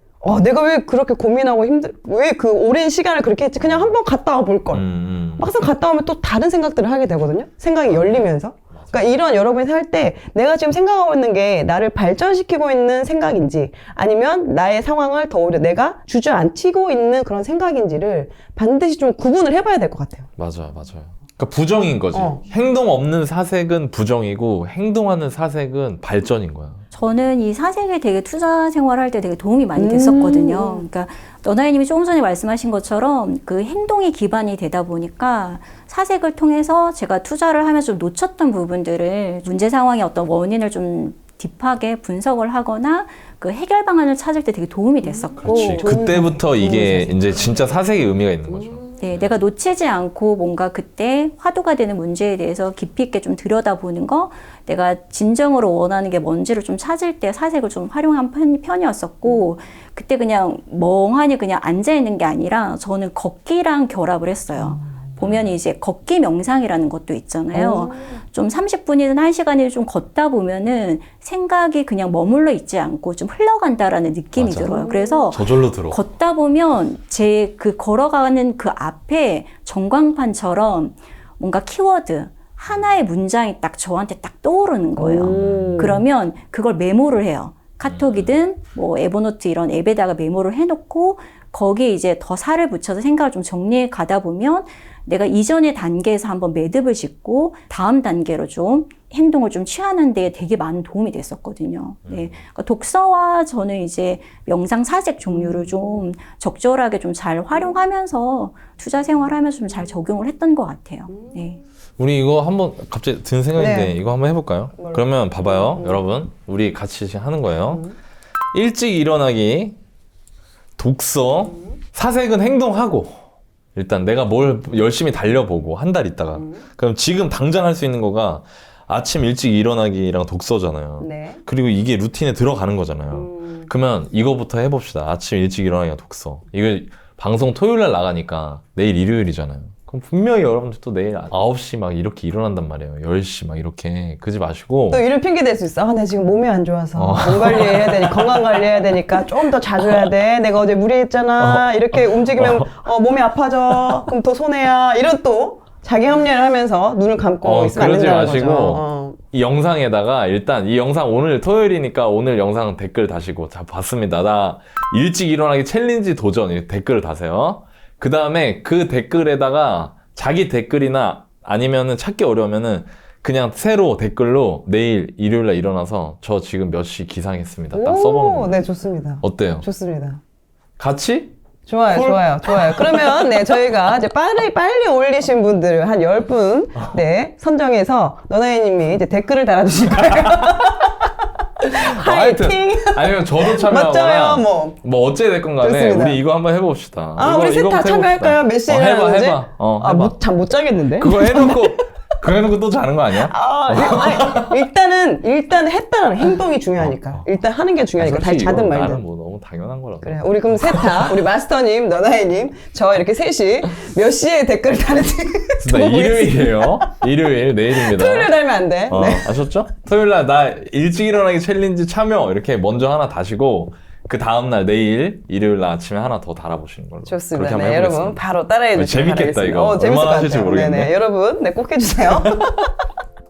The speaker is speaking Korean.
어, 내가 왜 그렇게 고민하고 힘들, 왜 그 오랜 시간을 그렇게 했지? 그냥 한번 갔다 와 볼 걸. 음, 음. 막상 갔다 오면 또 다른 생각들을 하게 되거든요. 생각이 열리면서. 그러니까 이런 여러분이 살때 내가 지금 생각하고 있는 게 나를 발전시키고 있는 생각인지 아니면 나의 상황을 더 오히려 내가 주저앉히고 있는 그런 생각인지를 반드시 좀 구분을 해봐야 될 것 같아요. 맞아, 맞아요. 그러니까 부정인 거지. 어. 행동 없는 사색은 부정이고 행동하는 사색은 발전인 거야. 저는 이 사색에 되게 투자 생활할 때 되게 도움이 많이 됐었거든요. 음. 그러니까 너나이님이 조금 전에 말씀하신 것처럼 그 행동이 기반이 되다 보니까 사색을 통해서 제가 투자를 하면서 좀 놓쳤던 부분들을 문제 상황의 어떤 원인을 좀 딥하게 분석을 하거나 그 해결 방안을 찾을 때 되게 도움이 됐었고 그렇지. 좋은 그때부터 이게 이제 진짜 사색의 의미가 있는 거죠. 네, 내가 놓치지 않고 뭔가 그때 화두가 되는 문제에 대해서 깊이 있게 좀 들여다보는 거, 내가 진정으로 원하는 게 뭔지를 좀 찾을 때 사색을 좀 활용한 편, 편이었었고, 그때 그냥 멍하니 그냥 앉아 있는 게 아니라 저는 걷기랑 결합을 했어요. 보면 이제 걷기 명상이라는 것도 있잖아요. 좀 30분이든 1시간이든 좀 걷다 보면은 생각이 그냥 머물러 있지 않고 좀 흘러간다라는 느낌이 맞아. 들어요. 그래서 저절로 들어. 걷다 보면 제 그 걸어가는 그 앞에 전광판처럼 뭔가 키워드 하나의 문장이 딱 저한테 딱 떠오르는 거예요. 음. 그러면 그걸 메모를 해요. 카톡이든 뭐 에버노트 이런 앱에다가 메모를 해놓고 거기에 이제 더 살을 붙여서 생각을 좀 정리해 가다 보면 내가 이전의 단계에서 한번 매듭을 짓고 다음 단계로 좀 행동을 좀 취하는 데 되게 많은 도움이 됐었거든요. 네. 그러니까 독서와 저는 이제 명상 사색 종류를 좀 적절하게 좀 잘 활용하면서 투자 생활하면서 좀 잘 적용을 했던 것 같아요. 네. 우리 이거 한번 갑자기 든 생각인데 네. 이거 한번 해볼까요? 뭘로? 그러면 봐봐요, 음. 여러분. 우리 같이 지금 하는 거예요. 일찍 일어나기, 독서, 사색은 행동하고. 일단 내가 뭘 열심히 달려보고 한 달 있다가. 그럼 지금 당장 할 수 있는 거가 아침 일찍 일어나기랑 독서잖아요. 네. 그리고 이게 루틴에 들어가는 거잖아요. 음. 그러면 이거부터 해봅시다. 아침 일찍 일어나기가 독서. 이거 방송 토요일 날 나가니까 내일 일요일이잖아요. 그럼 분명히 여러분들 또 내일 9시 막 이렇게 일어난단 말이에요. 10시 막 이렇게. 그지 마시고. 또 이런 핑계 댈 수 있어. 아, 나 지금 몸이 안 좋아서 어. 몸 관리해야 되니 건강 관리해야 되니까 좀 더 자주 해야 돼. 내가 어제 무리했잖아. 이렇게 움직이면 어, 몸이 아파져. 그럼 또 손해야. 이런 또 자기 합리화를 하면서 눈을 감고 어, 있으면 안 그러지 된다는 마시고. 거죠. 어. 이 영상에다가 일단 이 영상 오늘 토요일이니까 오늘 영상 댓글 다시고 자 봤습니다. 나 일찍 일어나기 챌린지 도전 이 댓글을 다세요. 그 다음에 그 댓글에다가 자기 댓글이나 아니면은 찾기 어려우면은 그냥 새로 댓글로 내일 일요일 날 일어나서 저 지금 몇 시 기상했습니다. 딱 써보는 거. 네, 좋습니다. 어때요? 좋습니다. 같이? 좋아요, 콜? 좋아요, 좋아요. 그러면 네 저희가 이제 빨리 빨리 올리신 분들 한 10분 네 선정해서 너나이님이 이제 댓글을 달아주실 거예요. 화이팅! 아니면 저도 참여하거나 맞죠, 뭐. 뭐 어째 됐건 간에 좋습니다. 우리 이거 한번 해봅시다. 아 이거- 우리 셋 다 이거부터 참여할까요? 몇 시에 어, 해봐 일어나는지? 해봐. 어, 아, 해봐. 못, 잠못 자겠는데? 그거 해놓고 그래놓고 또 자는 거 아니야? 아, 일- 아니, 일단은 일단 했다는 행동이 중요하니까 일단 하는 게 중요하니까 다시 솔직히 자든 이건 말든 나는 뭐 너무 당연한 거라고. 그래 우리 그럼 셋다 우리 마스터님 너나이님 저 이렇게 셋이 몇 시에 댓글을 다는지 나 일요일이에요. 일요일 내일입니다. 토요일에 달면 안 돼 어, 네. 아셨죠? 토요일 날 나 일찍 일어나기 챌린지 참여 이렇게 먼저 하나 다시고 그 다음 날 내일 일요일 날 아침에 하나 더 달아보시는 걸로. 좋습니다 네. 여러분 바로 따라해 주시기 재밌겠다, 바라겠습니다. 이거. 어, 얼마나 것 하실지. 모르겠네. 네네, 여러분 네, 꼭 해주세요